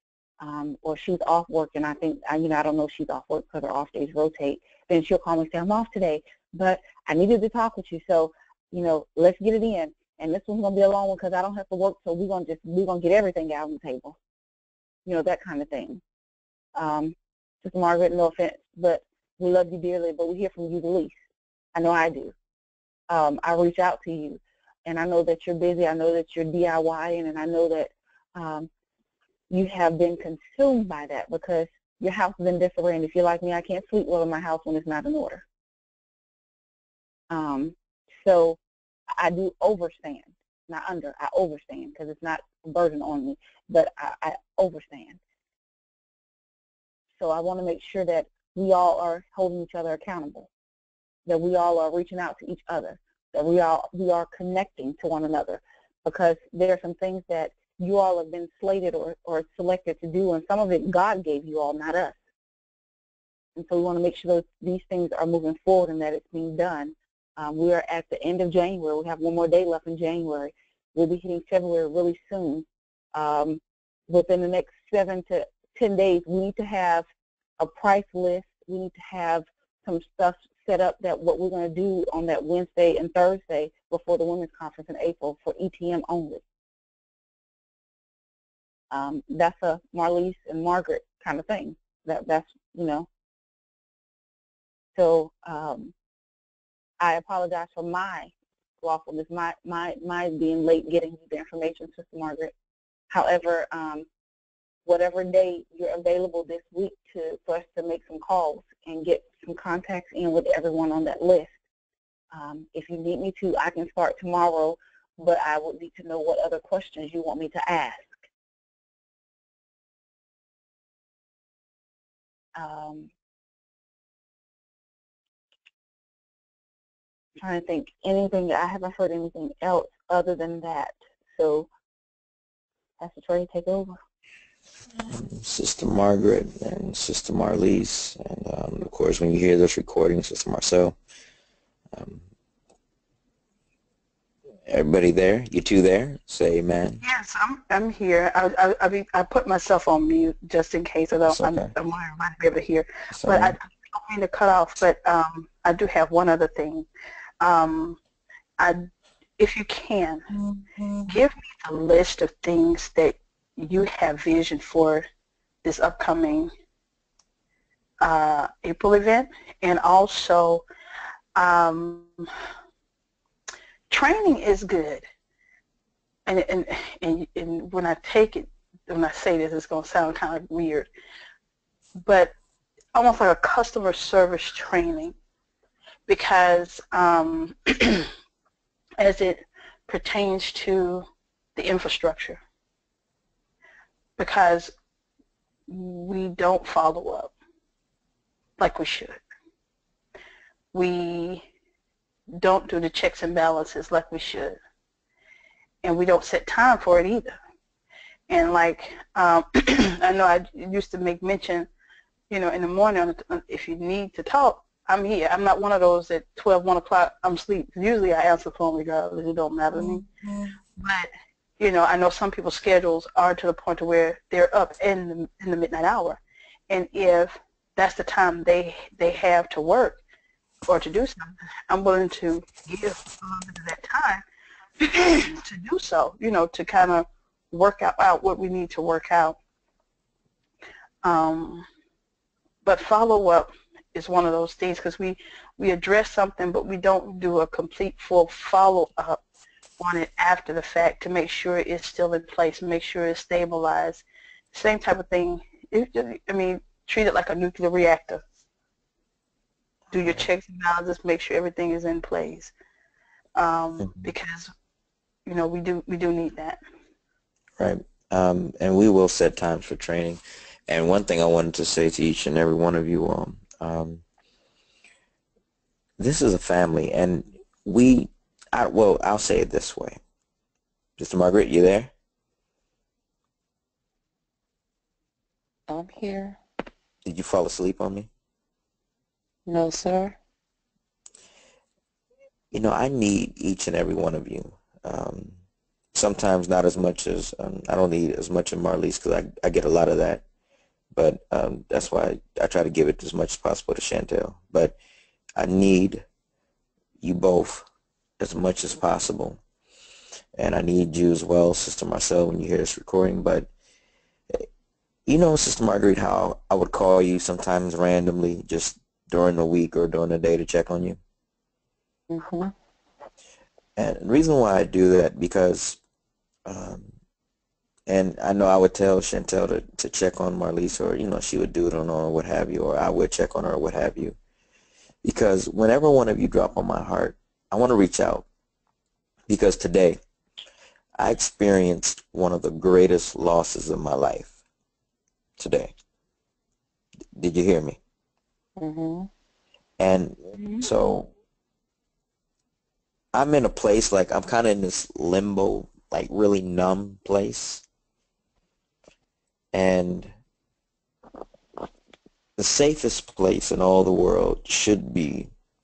um, or she's off work and I think, I, you know, I don't know if she's off work because her off days rotate, then she'll call me and say, I'm off today, but I needed to talk with you, so, you know, let's get it in. And this one's going to be a long one because I don't have to work, so we're going to just, we're going to get everything out on the table. You know, that kind of thing. Um, Sister Margaret, no offense, but we love you dearly, but we hear from you the least. I know I do. Um, I reach out to you, and I know that you're busy. I know that you're DIYing, and I know that um, you have been consumed by that because your house has been disarrayed. And if you're like me, I can't sleep well in my house when it's not in order. Um, so I do overstand, not under. I overstand because it's not a burden on me, but I, I overstand. So I want to make sure that we all are holding each other accountable that we all are reaching out to each other, that we all we are connecting to one another, because there are some things that you all have been slated or, or selected to do, and some of it God gave you all, not us. And so we want to make sure that these things are moving forward and that it's being done. Um, we are at the end of January. We have one more day left in January. We'll be hitting February really soon. Um, within the next seven to 10 days, we need to have a price list. We need to have some stuff set up that what we're going to do on that Wednesday and Thursday before the women's conference in April for ETM only. Um, that's a Marlise and Margaret kind of thing. That that's you know. So um, I apologize for my lawfulness, my my my being late getting you the information, Sister Margaret. However, um, whatever day you're available this week to for us to make some calls and get some contacts in with everyone on that list. Um, if you need me to, I can start tomorrow, but I would need to know what other questions you want me to ask. Um, trying to think anything, I haven't heard anything else other than that. So, Pastor Tray, take over. Sister Margaret and Sister Marlise, and um, of course, when you hear this recording, Sister Marselle. Um, everybody there? You two there? Say amen. Yes, I'm I'm here. I I I, be, I put myself on mute just in case. I don't. Okay. I, I want everybody to be able to hear. but I, I don't mean to cut off. But um, I do have one other thing. Um, I, if you can, mm-hmm. give me the list of things that you have vision for this upcoming uh, April event and also um, training is good. And, and, and, and when I take it, when I say this, it's going to sound kind of weird, but almost like a customer service training because um, as it pertains to the infrastructure because we don't follow up like we should. We don't do the checks and balances like we should. And we don't set time for it either. And like, um, I know I used to make mention, you know, in the morning, if you need to talk, I'm here. I'm not one of those at 12, 1 o'clock, I'm asleep. Usually I answer the phone regardless. It don't matter to me. Mm-hmm. But, you know, I know some people's schedules are to the point to where they're up in the, in the midnight hour. And if that's the time they, they have to work or to do something, I'm willing to give a little bit of that time to do so, you know, to kind of work out, out what we need to work out. Um, but follow up is one of those things because we, we address something but we don't do a complete full follow-up on it after the fact to make sure it's still in place, make sure it's stabilized. Same type of thing. It, I mean, treat it like a nuclear reactor. Do your checks and balances, make sure everything is in place. Um, mm-hmm. Because, you know, we do we do need that. Right. Um, and we will set times for training. And one thing I wanted to say to each and every one of you all, um, this is a family, and we, I, well, I'll say it this way. Sister Margaret, you there? I'm here. Did you fall asleep on me? No, sir. You know, I need each and every one of you. Um, sometimes not as much as, um, I don't need as much of Marlies because I, I get a lot of that but um, that's why I, I, try to give it as much as possible to Shantell. But I need you both as much as possible. And I need you as well, Sister Marselle, when you hear this recording. But you know, Sister Marguerite, how I would call you sometimes randomly just during the week or during the day to check on you. Mm-hmm. And the reason why I do that because um, and I know I would tell Shantell to, to check on Marlise or, you know, she would do it on or what have you, or I would check on her or what have you. Because whenever one of you drop on my heart, I want to reach out. Because today, I experienced one of the greatest losses of my life. Today. Did you hear me? Mm-hmm. And mm-hmm. so I'm in a place like I'm kind of in this limbo, like really numb place and the safest place in all the world should be,